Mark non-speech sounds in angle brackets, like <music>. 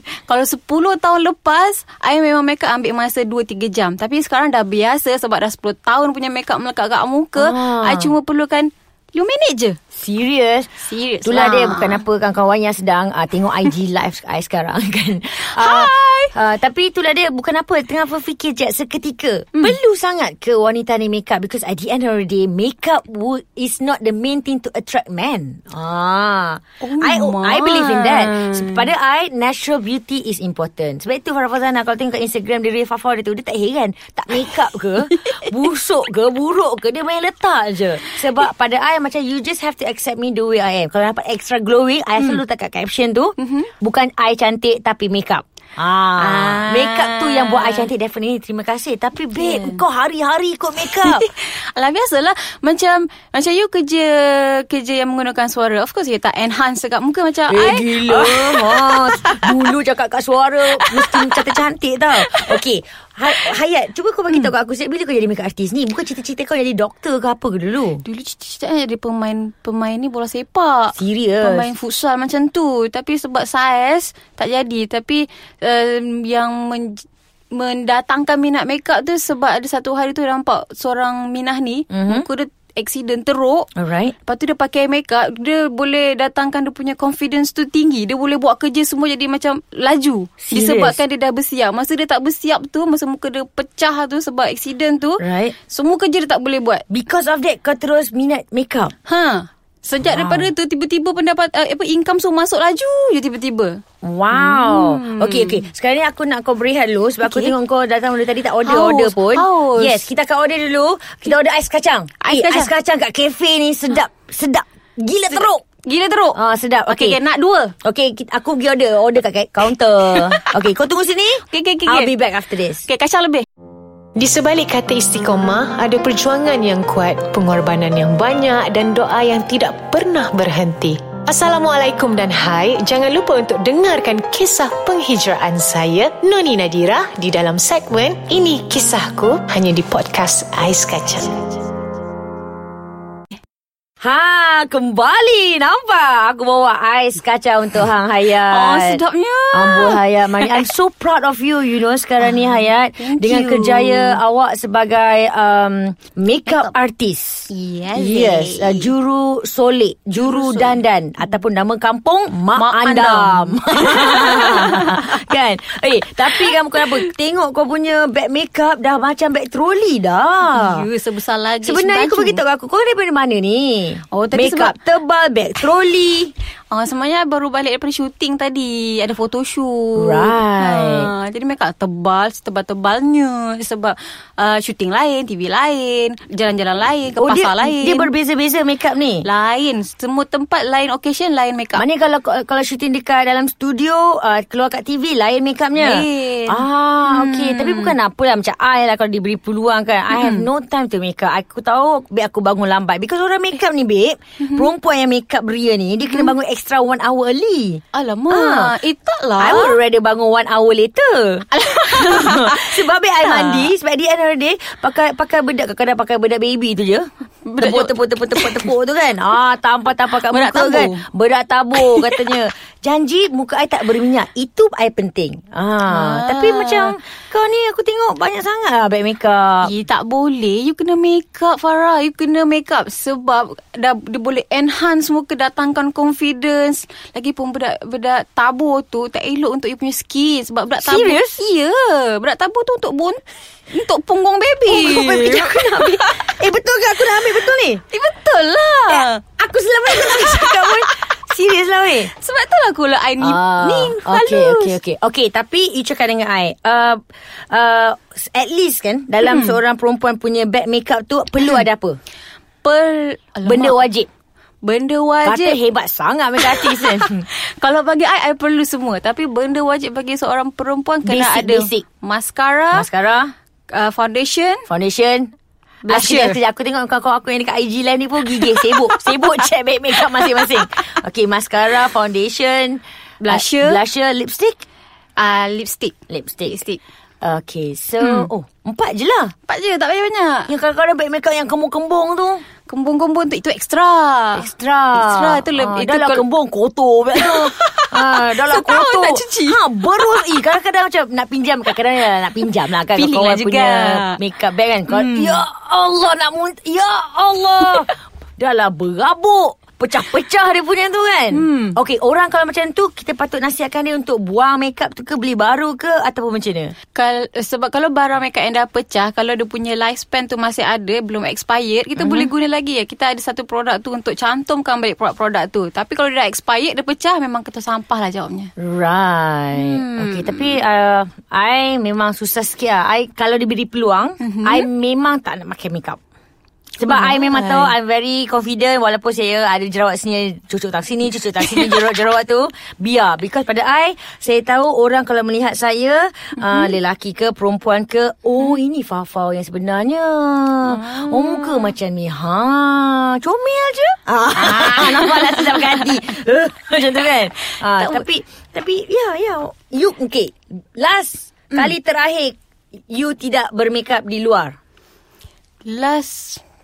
Kalau 10 tahun lepas I memang make up ambil masa 2-3 jam Tapi sekarang dah biasa Sebab dah 10 tahun punya make up Melekat kat muka Ah. I cuma perlukan 5 minit je Serius. Serius Itulah lah. dia <laughs> bukan apa kawan-kawan yang sedang uh, tengok <laughs> IG live I sekarang kan. Uh, Hai. Uh, tapi itulah dia bukan apa tengah berfikir je seketika. Hmm. Perlu sangat ke wanita ni make up because at the end of the day makeup would, is not the main thing to attract men. Ah. Oh I I my. believe in that. So, pada I natural beauty is important. Sebab itu Farah Fazana kalau tengok kat Instagram dia Ria Fafa dia tu dia tak heran tak make up ke busuk ke buruk ke dia main letak je. Sebab pada I macam you just have to accept me the way I am. Kalau nampak extra glowing I selalu letak kat caption tu mm-hmm. bukan I cantik tapi make up. Ah, Ah. make up tu yang buat I cantik definitely terima kasih. Tapi babe yeah. kau hari-hari ikut make up. Alah biasalah Macam Macam you kerja Kerja yang menggunakan suara Of course you tak enhance Dekat muka macam Eh I <laughs> gila Mas Dulu cakap kat suara Mesti cantik-cantik tau Okay Hay- Hayat Cuba kau bagi tahu kat aku Sejak bila kau jadi makeup artist ni Bukan cita-cita kau jadi doktor ke apa ke dulu Dulu cita-cita saya jadi pemain Pemain ni bola sepak Serius Pemain futsal macam tu Tapi sebab saiz Tak jadi Tapi um, Yang men- Mendatangkan minat makeup tu Sebab ada satu hari tu Nampak seorang Minah ni Mhm. mm-hmm. Muka dia accident teruk Alright Lepas tu dia pakai makeup Dia boleh datangkan Dia punya confidence tu tinggi Dia boleh buat kerja semua Jadi macam laju Serious? Disebabkan dia dah bersiap Masa dia tak bersiap tu Masa muka dia pecah tu Sebab accident tu Right Semua kerja dia tak boleh buat Because of that Kau terus minat makeup Ha Sejak Wow. wow. daripada tu tiba-tiba pendapat uh, apa income semua masuk laju je tiba-tiba. Wow hmm. Okay okay Sekarang ni aku nak kau berehat dulu Sebab okay. aku Okay. tengok kau datang dari tadi Tak order-order Haus, order pun haus. Yes kita akan order dulu Kita order ais kacang Eh, Ais kacang. Ais kacang kat kafe ni Sedap Sedap Gila teruk Gila teruk. Ah sedap Okey, okay, okay. nak dua. Okay, ki- aku pergi order. Order kat kaunter. okay, kau tunggu sini. Okey, okey, okey, I'll okey. be back after this. Okey, kacang lebih. Di sebalik kata istiqomah, ada perjuangan yang kuat, pengorbanan yang banyak dan doa yang tidak pernah berhenti. Assalamualaikum dan hai, jangan lupa untuk dengarkan kisah penghijraan saya, Noni Nadira, di dalam segmen Ini Kisahku, hanya di podcast Ais Kacang. Ha, kembali. Nampak? Aku bawa ais kaca untuk Hang Hayat. Oh, sedapnya. Ambul Hayat Mani. I'm so proud of you, you know, sekarang ni Hayat. Ah, Thank dengan you. kerjaya awak sebagai um, makeup, artist. Yes. Yes, uh, juru solek, juru, dandan ataupun nama kampung Mak, Mak Andam. <laughs> kan? Eh, tapi kan bukan apa. Tengok kau punya bag makeup dah macam bag troli dah. You Ya, sebesar lagi Sebenarnya kau beritahu aku Kau daripada mana ni Oh, tapi Makeup tebal Bag troli Oh, sebenarnya baru balik daripada syuting tadi. Ada photoshoot. Right. Ha, jadi mereka tebal, setebal-tebalnya. Sebab uh, syuting lain, TV lain, jalan-jalan lain, ke pasar dia, lain. Oh, Dia berbeza-beza makeup ni Lain. Semua tempat lain, occasion lain makeup. Maknanya kalau kalau syuting dekat dalam studio uh, Keluar kat TV Lain makeupnya Lain. Ah hmm. okay Tapi bukan apalah Macam I lah Kalau diberi peluang kan I have Hmm. no time to makeup Aku tahu Babe aku bangun lambat Because orang makeup ni babe Hmm. Perempuan yang makeup ria ni Dia kena bangun extra one hour early Alamak. Ah. Eh, I tak lah. would rather bangun one hour <laughs> later. sebab baik I mandi. Sebab at the end of the day, pakai, pakai bedak. Kadang-kadang pakai bedak baby tu je. Bedak Tepuk, tepuk, tepuk, tepuk, tepuk tu kan. Ah, tampar-tampar kat Bedak muka tabur. kan. Bedak <laughs> tabur katanya. Janji muka I tak berminyak. Itu I penting. Ah, Ah. Tapi macam kau ni aku tengok banyak sangat lah back makeup. Eh, tak boleh. You kena make up, Farah. You kena make up. Sebab dah, dia boleh enhance muka, datangkan confidence. Lagipun bedak, bedak tabur tu tak elok untuk you punya skin. Sebab bedak tabur... Serious? Ya. Bedak tabur tu untuk bon... Untuk punggung baby. Kau <laughs> baik macam Oh, aku nak ambil. Eh betul ke aku nak ambil betul ni? Eh, betul lah. Aku selama ni tak nak cakap pun. Serius lah weh. Sebab tu lah aku lah I ni, Ah, ni halus. Okay, okay, okay. Okay, tapi you cakap dengan I. Uh, uh, at least kan, dalam hmm. seorang perempuan punya bad makeup tu, perlu Hmm. ada apa? Per, Alamak. Benda wajib. Benda Kata wajib. hebat sangat makeup artist <laughs> kan. Kalau bagi I, I perlu semua. Tapi benda wajib bagi seorang perempuan kena Basic, ada basic. mascara, Mascara, uh, foundation, foundation, Blusher. Aku, aku tengok kawan-kawan aku yang dekat IG live ni pun gigih <laughs> sibuk. sibuk check bad makeup masing-masing. Okay, mascara, foundation, Blusher. uh, blusher, lipstick. uh, lipstick. Lipstick. Lipstick. Okay, so, hmm. oh, empat je lah. Empat je, tak payah banyak. Yang kadang-kadang bad makeup yang kembung-kembung tu. Kembung-kembung tu itu extra. Extra Extra Ah, tu ha, lebih Dah lah kembung <laughs> kotor pula tu ha, Dah lah Ya. Setahun kotor tak cuci. ha, Berus eh, Kadang-kadang macam Nak pinjam Kadang-kadang ya, nak pinjam lah kan Pilih kawan lah juga. punya Makeup bag kan Kau, hmm. Ya Allah nak munt Ya <laughs> Allah Dah lah berabuk Pecah-pecah dia punya tu kan hmm. Okay orang kalau macam tu Kita patut nasihatkan dia Untuk buang makeup tu ke Beli baru ke Ataupun macam mana Kal, eh, sebab kalau barang makeup yang dah pecah Kalau dia punya lifespan tu masih ada Belum expired Kita boleh guna lagi ya. Kita ada satu produk tu Untuk cantumkan balik produk-produk tu Tapi kalau dia dah expired Dia pecah Memang kita sampah lah jawabnya Right. Hmm. Okay, tapi uh, I memang susah sikit lah. I kalau diberi peluang, mm-hmm. I memang tak nak pakai makeup. Sebab I memang tahu I'm very confident Walaupun saya ada jerawat sini Cucuk tang sini Cucuk tang sini Jerawat-jerawat tu Biar Because pada I Saya tahu orang kalau melihat saya mm-hmm. uh, Lelaki ke Perempuan ke Oh ini Fafau yang sebenarnya Oh muka macam ni Ha Comel je ah. <laughs> Nampak lah sedap ganti <laughs> Macam tu kan ah, Tak- Tapi Tapi Ya ya Mm. You okay Last Kali terakhir You tidak bermakeup di luar Last